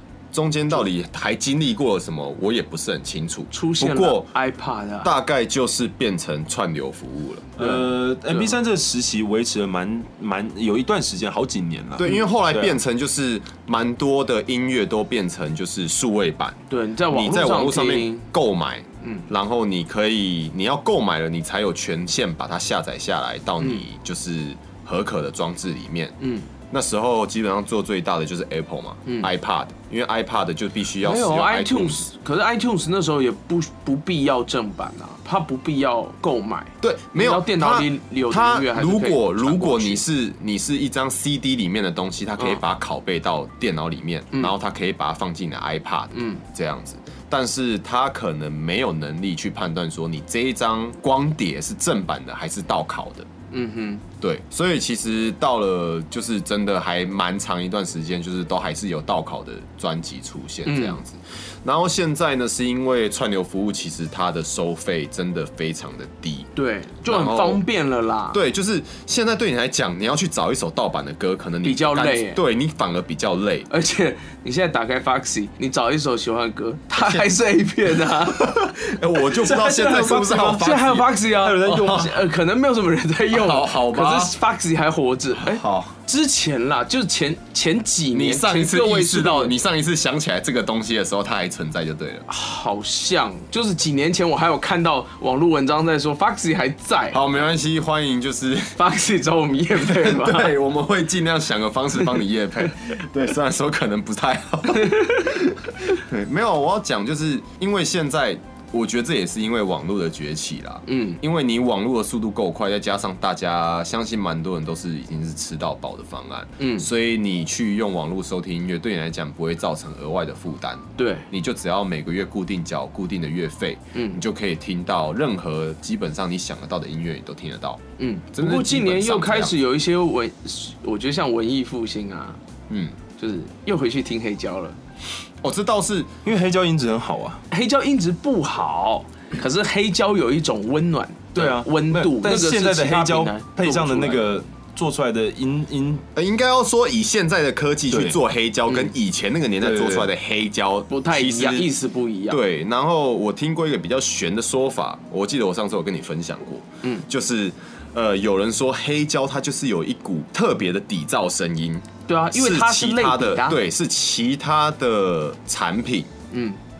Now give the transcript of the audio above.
中间到底还经历过了什么，我也不是很清楚。出现不了过 iPad 啊大概就是变成串流服务了。嗯呃，MP 啊三这个实习维持了蛮蛮有一段时间，好几年了。对，因为后来对啊变成就是蛮多的音乐都变成就是数位版，对，你在网你在网络络上面听，购买，嗯，然后你可以你要购买了，你才有权限把它下载下来到你就是合可的装置里面。嗯，那时候基本上做最大的就是 Apple 嘛、i p a d 因为 iPad 就必须要没使有用 iTunes，可是 iTunes 那时候也不不必要正版啊，它不必要购买，对，没到有电脑里它有的它音乐还是可如以果传如过果去你是你是一张 CD 里面的东西，它可以嗯把它拷贝到电脑里面，然后它可以把它放进你的 iPad，嗯嗯，这样子。但是它可能没有能力去判断说你这一张光碟是正版的还是盗拷的。嗯对，所以其实到了就是真的还蛮长一段时间，就是都还是有盗拷的专辑出现嗯这样子。然后现在呢，是因为串流服务其实它的收费真的非常的低，哼，对，就很然后方便了啦。，对，就是现在对你来讲，你要去找一首盗版的歌，可能你比较干累耶对你反而比较累。而且你现在打开 Foxy，你找一首喜欢的歌，它还是 A 片 啊。哎，我就不知道现在是不是还有 现在还有 Foxy 啊？还有人在用吗呃，可能没有什么人在用， 好好吧可是 Foxy 还活着。哎，好，之前啦，就是前前几你年，上一前次各位意知识道到，，你上一次想起来这个东西的时候，它还存在就对了。好像就是几年前我还有看到网络文章在说 Foxy 还在好，没关系，欢迎就是。 ，Foxy 找我们验配吧。 对，我们会尽量想个方式帮你夜 配。对，虽然说可能不太 好。对，没有，我要讲就是因为现在，我觉得这也是因为网络的崛起啦。嗯嗯，因为你网络的速度够快，再加上大家相信蛮多人都是已经是吃到饱的方案，嗯嗯，所以你去用网络收听音乐，对你来讲不会造成额外的负担。对，你就只要每个月固定缴固定的月费，嗯嗯，你就可以听到任何基本上你想得到的音乐，你都听得到。嗯。真不的过基近本上年又开这始样有一些文，我觉得像文艺复兴啊，嗯，就是又回去听黑胶了。哦，这倒是因为黑胶音质很好啊。黑胶音质不好，可是黑胶有一种温暖，对啊，温度。但那是个现在的其他黑胶平台配上的那做不出来，个做出来的音音，呃，应该要说以现在的科技去对做黑胶，跟以前那个年代做出来的黑胶不太一样，其意实思不一样。，对，然后我听过一个比较悬的说法，我记得我上次有跟你分享过，嗯嗯，就是呃，有人说黑胶它就是有一股特别的底噪声音，对啊，因为它是其类他比的啊，，对，是其他的产品嗯，